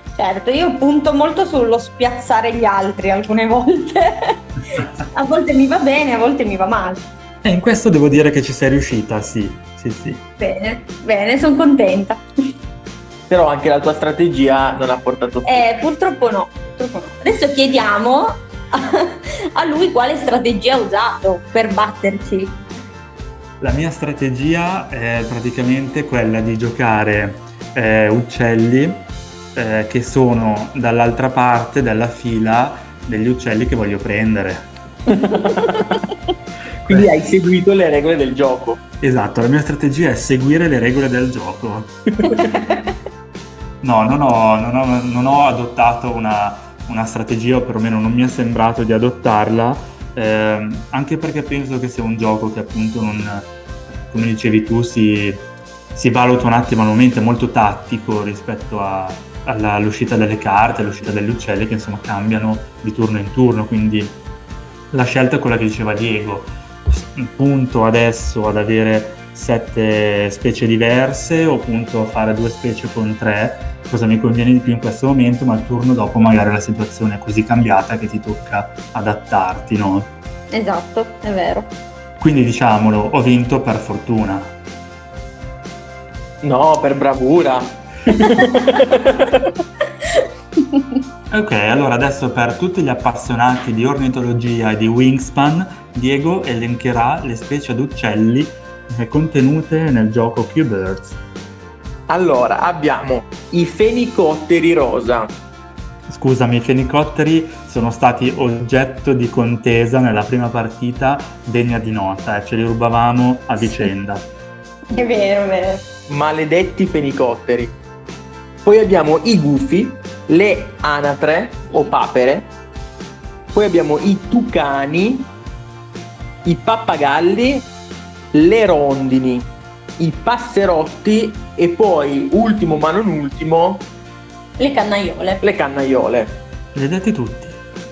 Certo, io punto molto sullo spiazzare gli altri alcune volte. a volte mi va bene, a volte mi va male. E in questo devo dire che ci sei riuscita, sì, sì, sì. Bene, bene, sono contenta. Però anche la tua strategia non ha portato frutto. Eh, purtroppo no, purtroppo no. Adesso chiediamo a, a lui quale strategia ha usato per batterci. La mia strategia è praticamente quella di giocare eh, uccelli eh, che sono dall'altra parte della fila degli uccelli che voglio prendere. Quindi hai seguito le regole del gioco. Esatto, la mia strategia è seguire le regole del gioco. No, non ho, non ho- non ho adottato una, una strategia, o perlomeno non mi è sembrato di adottarla, ehm, anche perché penso che sia un gioco che appunto non, come dicevi tu, si, si valuta un attimo al momento, è molto tattico rispetto a- alla- all'uscita delle carte, all'uscita degli uccelli che insomma cambiano di turno in turno, quindi la scelta è quella che diceva Diego, S- punto adesso ad avere sette specie diverse o punto a fare due specie con tre, cosa mi conviene di più in questo momento, ma il turno dopo magari la situazione è così cambiata che ti tocca adattarti, no? Esatto, è vero. Quindi diciamolo, ho vinto per fortuna. No, per bravura. Ok, allora adesso per tutti gli appassionati di ornitologia e di wingspan, Diego elencherà le specie d'uccelli eh, contenute nel gioco Q-Birds. Allora, abbiamo i fenicotteri rosa. Scusami, i fenicotteri sono stati oggetto di contesa nella prima partita degna di nota, eh, ce li rubavamo a Sì. vicenda. È vero, è vero. Maledetti fenicotteri. Poi abbiamo i gufi, le anatre o papere. Poi abbiamo i tucani, i pappagalli, le rondini, i passerotti e poi, ultimo ma non ultimo, Le cannaiole. le cannaiole. Li hai detti tutti?